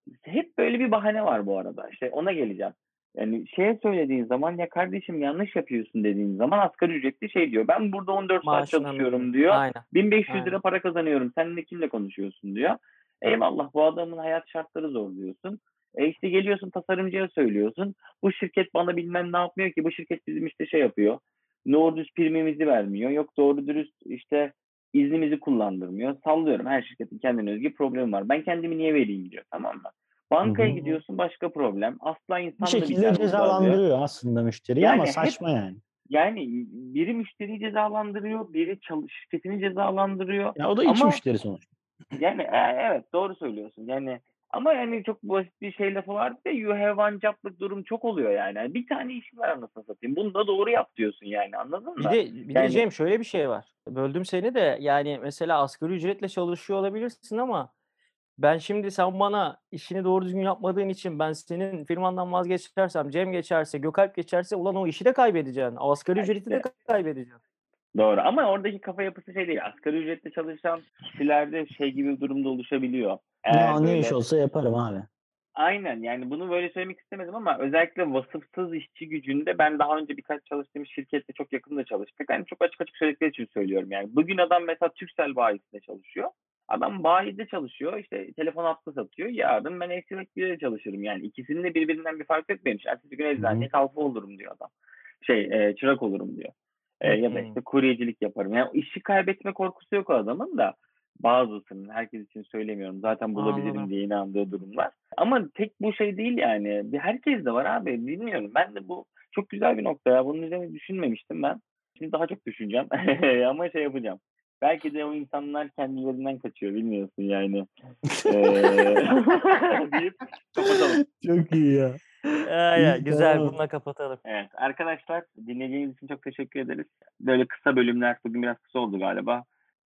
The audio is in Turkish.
hep böyle bir bahane var bu arada. İşte ona geleceğim. Yani şeye söylediğin zaman ya kardeşim yanlış yapıyorsun dediğin zaman asgari ücretli şey diyor. Ben burada 14 saat Maaşına çalışıyorum memnun. diyor. Aynen. 1500 Aynen. lira para kazanıyorum. Sen de kimle konuşuyorsun diyor. Eyvallah bu adamın hayat şartları zor diyorsun. E işte geliyorsun tasarımcıya söylüyorsun. Bu şirket bana bilmem ne yapmıyor ki. Bu şirket bizim işte şey yapıyor. Doğru dürüst primimizi vermiyor. Yok doğru dürüst işte iznimizi kullandırmıyor. Sallıyorum her şirketin kendine özgü problemi var. Ben kendimi niye vereyim diyor tamam mı? Bankaya Hı hı. gidiyorsun başka problem. Asla insan Bir şekilde diyor. cezalandırıyor aslında müşteriyi Yani ama hep- saçma yani. Yani biri müşteriyi cezalandırıyor, biri çalış şirketini cezalandırıyor. Ya o da iç Ama- müşteri sonuçta. Yani e, evet doğru söylüyorsun. Yani ama yani çok basit bir şey lafı vardı ya you have one job'lık durum çok oluyor yani. Yani bir tane işin var anasını satayım. Bunu da doğru yap diyorsun yani anladın Bir mı? de, bir de Yani- Cem şöyle bir şey var. Böldüm seni de yani mesela asgari ücretle çalışıyor olabilirsin ama ben şimdi sen bana işini doğru düzgün yapmadığın için ben senin firmandan vazgeçersem, Cem geçerse, Gökalp geçerse ulan o işi de kaybedeceksin. Asgari Ya ücreti de kaybedeceksin. Doğru ama oradaki kafa yapısı şey değil. Asgari ücretle çalışan kişilerde şey gibi bir durumda oluşabiliyor. Eğer Ya ne iş olsa yaparım abi. Aynen yani bunu böyle söylemek istemedim ama özellikle vasıfsız işçi gücünde ben daha önce birkaç çalıştığım şirkette çok yakında çalıştık. Yani çok açık açık söyledikleri için söylüyorum yani. Bugün adam mesela Türksel bayisinde çalışıyor. Adam bayide çalışıyor işte telefon hattı satıyor. Yarın ben bir çalışırım yani. ikisinin de birbirinden bir fark yok benim için. Ertesi gün eczaneye kalfa olurum diyor adam. Şey e, çırak olurum diyor. E, ya da işte kuryecilik yaparım. Yani işi kaybetme korkusu yok o adamın da bazısının herkes için söylemiyorum. Zaten bulabilirim Anladım. diye inandığı durumlar. Ama tek bu şey değil yani. Bir herkes de var abi. Bilmiyorum. Ben de bu çok güzel bir nokta ya. Bunun üzerine düşünmemiştim ben. Şimdi daha çok düşüneceğim. Ama şey yapacağım. Belki de o insanlar kendilerinden kaçıyor. Bilmiyorsun yani. Ee, deyip kapatalım. Çok iyi ya. Ay, İyi, güzel tamam. bununla kapatalım. Evet arkadaşlar dinlediğiniz için çok teşekkür ederiz. Böyle kısa bölümler bugün biraz kısa oldu galiba.